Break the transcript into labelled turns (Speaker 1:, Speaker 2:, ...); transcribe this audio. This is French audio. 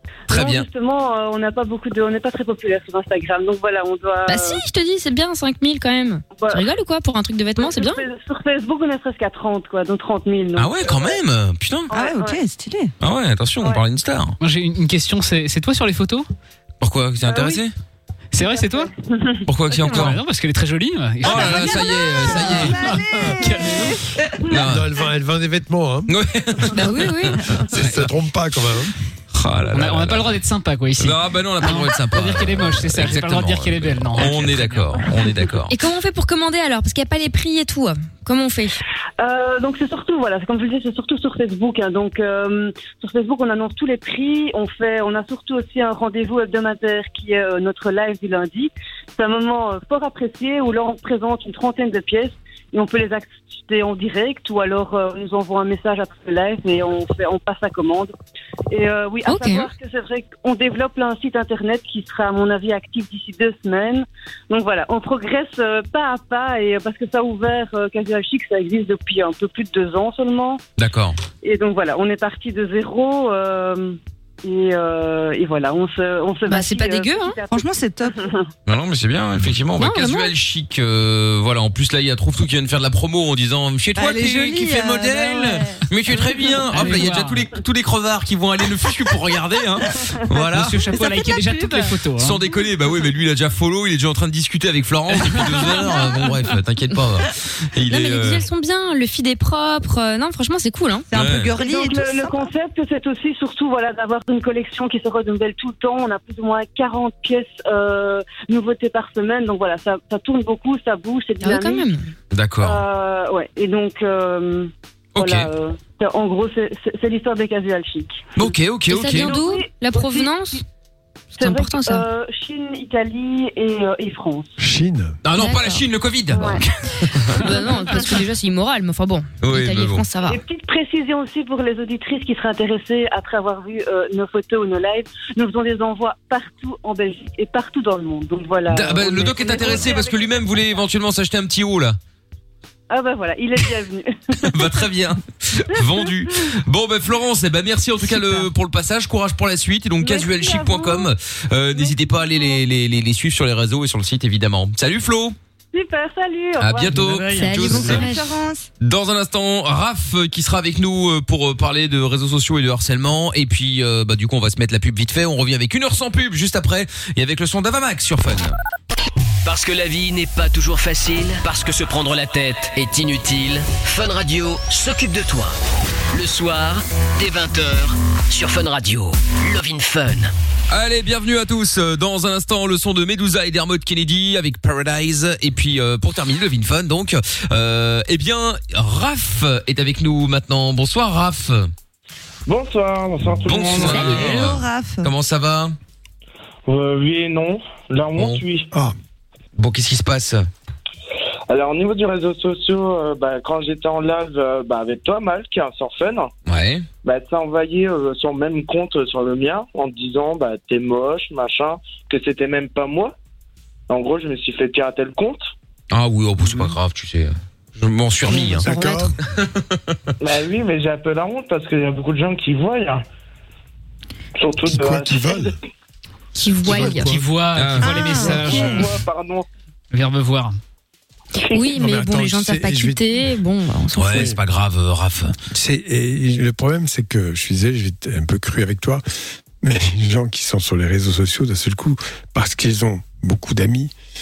Speaker 1: Très
Speaker 2: Non,
Speaker 1: bien.
Speaker 2: Justement, euh, on n'a pas beaucoup de, on n'est pas très populaire sur Instagram, donc voilà, on doit.
Speaker 3: Bah si, je te dis, c'est bien 5000 quand même. Tu rigoles ou quoi pour un truc de vêtements, c'est bien
Speaker 2: bah. Sur Facebook, on est presque à 30, quoi, donc 30 000. donc,
Speaker 1: Ah ouais, quand
Speaker 2: euh,
Speaker 1: même Putain
Speaker 4: Ah ouais, ok, stylé.
Speaker 1: Ah ouais, attention, on parle d'une star.
Speaker 5: Moi, j'ai une, une question. C'est c'est toi sur les photos
Speaker 1: Pourquoi T'es intéressé
Speaker 5: C'est vrai, c'est toi Ah,
Speaker 1: Pourquoi qui encore
Speaker 5: Non, parce qu'elle est très jolie.
Speaker 1: Oh là là, ça y est, ça y est.
Speaker 6: Non, elle, vend, elle vend des vêtements. Hein.
Speaker 3: bah oui, oui.
Speaker 6: Ça se trompe pas quand même. hein.
Speaker 1: Oh
Speaker 5: on n'a pas le droit d'être sympa, quoi, ici.
Speaker 1: Ah bah non, on n'a pas le droit d'être sympa.
Speaker 5: Pas dire qu'elle est moche, c'est ça. J'ai pas le droit de dire qu'elle est belle, non.
Speaker 1: On est d'accord, on est d'accord.
Speaker 3: Et comment on fait pour commander alors Parce qu'il n'y a pas les prix et tout. Comment on fait
Speaker 2: Euh, donc c'est surtout voilà, comme je le disais, c'est surtout sur Facebook. hein. donc euh, sur Facebook, on annonce tous les prix. On fait, on a surtout aussi un rendez-vous hebdomadaire qui est euh, notre live du lundi. C'est un moment euh, fort apprécié où là on présente une trentaine de pièces et on peut les acheter en direct ou alors euh, on nous envoie un message après le live et on fait, on passe à commande. Et euh, oui, à
Speaker 3: Ok.
Speaker 2: savoir que c'est vrai qu'on développe là un site internet qui sera à mon avis actif d'ici deux semaines. Donc voilà, on progresse euh, pas à pas et euh, parce que ça a ouvert euh, Casual Chic, ça existe depuis un peu plus de deux ans seulement.
Speaker 1: D'accord.
Speaker 2: Et donc voilà, on est parti de zéro. euh, et, euh, et voilà, on se, on se. euh,
Speaker 3: Bah, c'est pas dégueu, hein.
Speaker 4: Franchement, c'est top.
Speaker 1: Non, non, mais c'est bien, effectivement. Bah,
Speaker 4: Non,
Speaker 1: casual
Speaker 4: vraiment.
Speaker 1: chic, euh, voilà. En plus, là, il y a Trouve-Tout qui vient de faire de la promo en disant Chez toi,
Speaker 4: Elle est
Speaker 1: t'es-
Speaker 4: jolie,
Speaker 1: qui fait
Speaker 4: euh,
Speaker 1: modèle,
Speaker 4: bah
Speaker 1: mais tu es très bien. Hop
Speaker 5: Allez
Speaker 1: là, il y a
Speaker 5: voir.
Speaker 1: déjà tous les, tous les crevards qui vont aller le fichu pour regarder. Hein. Voilà.
Speaker 5: Monsieur Chapeau a liké déjà toutes les photos. hein.
Speaker 1: Sans déconner, bah oui, mais lui il a déjà follow, il est déjà en train de discuter avec Florence depuis deux heures. Ah, Bon bref, t'inquiète pas. Et il
Speaker 3: Non, mais
Speaker 1: est,
Speaker 3: les
Speaker 1: euh,
Speaker 3: visuels sont bien, le feed est propre. euh, non, franchement, c'est cool. Hein.
Speaker 1: C'est un peu Ouais.
Speaker 4: girly
Speaker 2: Donc, euh,
Speaker 4: et tout
Speaker 2: le,
Speaker 4: ça.
Speaker 2: le concept, c'est aussi surtout voilà d'avoir une collection qui se renouvelle tout le temps. On a plus ou moins 40 pièces euh, nouveautés par semaine. Donc voilà, ça, ça tourne beaucoup, ça bouge, c'est
Speaker 3: Ah ouais,
Speaker 2: dynamique.
Speaker 3: quand même.
Speaker 1: D'accord.
Speaker 2: Euh, ouais. Et donc euh,
Speaker 1: Ok.
Speaker 2: voilà, euh, c'est- en gros, c'est c'est- c'est l'histoire des casual chic.
Speaker 1: Ok, ok,
Speaker 3: Et ça
Speaker 1: ok.
Speaker 3: vient d'où La provenance C'est
Speaker 2: vrai
Speaker 3: important
Speaker 2: que,
Speaker 3: ça.
Speaker 2: euh, Chine, Italie et, euh, et France.
Speaker 6: Chine
Speaker 1: Ah non, pas la Chine, le Covid.
Speaker 3: Bah non, parce que déjà c'est immoral, mais enfin bon.
Speaker 1: Oui,
Speaker 3: Italie
Speaker 1: mais
Speaker 3: et
Speaker 1: bon.
Speaker 3: France, ça va.
Speaker 2: Et petite précision aussi pour les auditrices qui seraient intéressées après avoir vu euh, nos photos ou nos lives. Nous faisons des envois partout en Belgique et partout dans le monde. Donc voilà.
Speaker 1: Da- bah,
Speaker 2: On
Speaker 1: le doc est intéressé parce que lui-même voulait éventuellement s'acheter un petit haut là.
Speaker 2: Ah bah voilà, il est bienvenu.
Speaker 1: bah, très bien. Vendu. Bon, bah, Florence, eh ben, merci en tout cas le, pour le passage. Courage pour la suite. Et donc,
Speaker 2: Merci
Speaker 1: casualchic.com. Euh, N'hésitez pas à aller les, les, les, les suivre sur les réseaux et sur le site, évidemment. Salut Flo.
Speaker 2: Super, salut. au
Speaker 1: À
Speaker 2: revoir.
Speaker 1: bientôt. Salut, bon courage. Dans un instant, Raph euh, qui sera avec nous euh, pour euh, parler de réseaux sociaux et de harcèlement. Et puis, euh, bah, du coup, on va se mettre la pub vite fait. On revient avec une heure sans pub juste après et avec le son d'Avamax sur Fun.
Speaker 7: Parce que la vie n'est pas toujours facile, parce que se prendre la tête est inutile, Fun Radio s'occupe de toi. Le soir, dès 20h, sur Fun Radio. Love in Fun.
Speaker 1: Allez, bienvenue à tous. Euh, Dans un instant, le son de Medusa et d'Hermod Kennedy avec Paradise. Et puis, euh, pour terminer, le VinFun, donc. Euh, eh bien, Raph est avec nous maintenant. Bonsoir, Raph.
Speaker 8: Bonsoir, bonsoir tout le monde.
Speaker 1: Bonsoir.
Speaker 4: Hello, Raph.
Speaker 1: Comment ça va
Speaker 8: Euh, oui et non. Là, on suit.
Speaker 1: Bon, qu'est-ce qui se passe
Speaker 8: Alors, au niveau du réseau sociaux, euh, bah, quand j'étais en live euh, bah, avec toi, Mal, qui est un surfun,
Speaker 1: Ouais.
Speaker 8: bah, t'as envoyé euh, son même compte euh, sur le mien en disant bah, t'es moche, machin, que c'était même pas moi. En gros, je me suis fait pirater le compte.
Speaker 1: Ah oui, oh, c'est pas grave, tu sais. Je m'en suis remis. hein.
Speaker 8: bah oui, mais j'ai un peu la honte parce qu'il y a beaucoup de gens qui voient. hein. Surtout de la-
Speaker 3: Qui voit.
Speaker 5: Qui voit, qui
Speaker 1: Ah.
Speaker 5: voit les messages.
Speaker 8: pardon.
Speaker 5: Verbe voir.
Speaker 3: Oui,
Speaker 6: Non,
Speaker 3: mais,
Speaker 6: mais
Speaker 3: bon,
Speaker 6: attends,
Speaker 3: les gens ne savent
Speaker 6: c'est-
Speaker 3: pas
Speaker 6: je vais-
Speaker 3: quitter. Bon, bah, on s'en fout.
Speaker 1: c'est pas grave, euh, Raph.
Speaker 6: le problème, c'est que je suis désolé, je vais être un peu cru avec toi, mais les gens qui sont sur les réseaux sociaux, d'un seul coup, parce qu'ils ont beaucoup d'amis,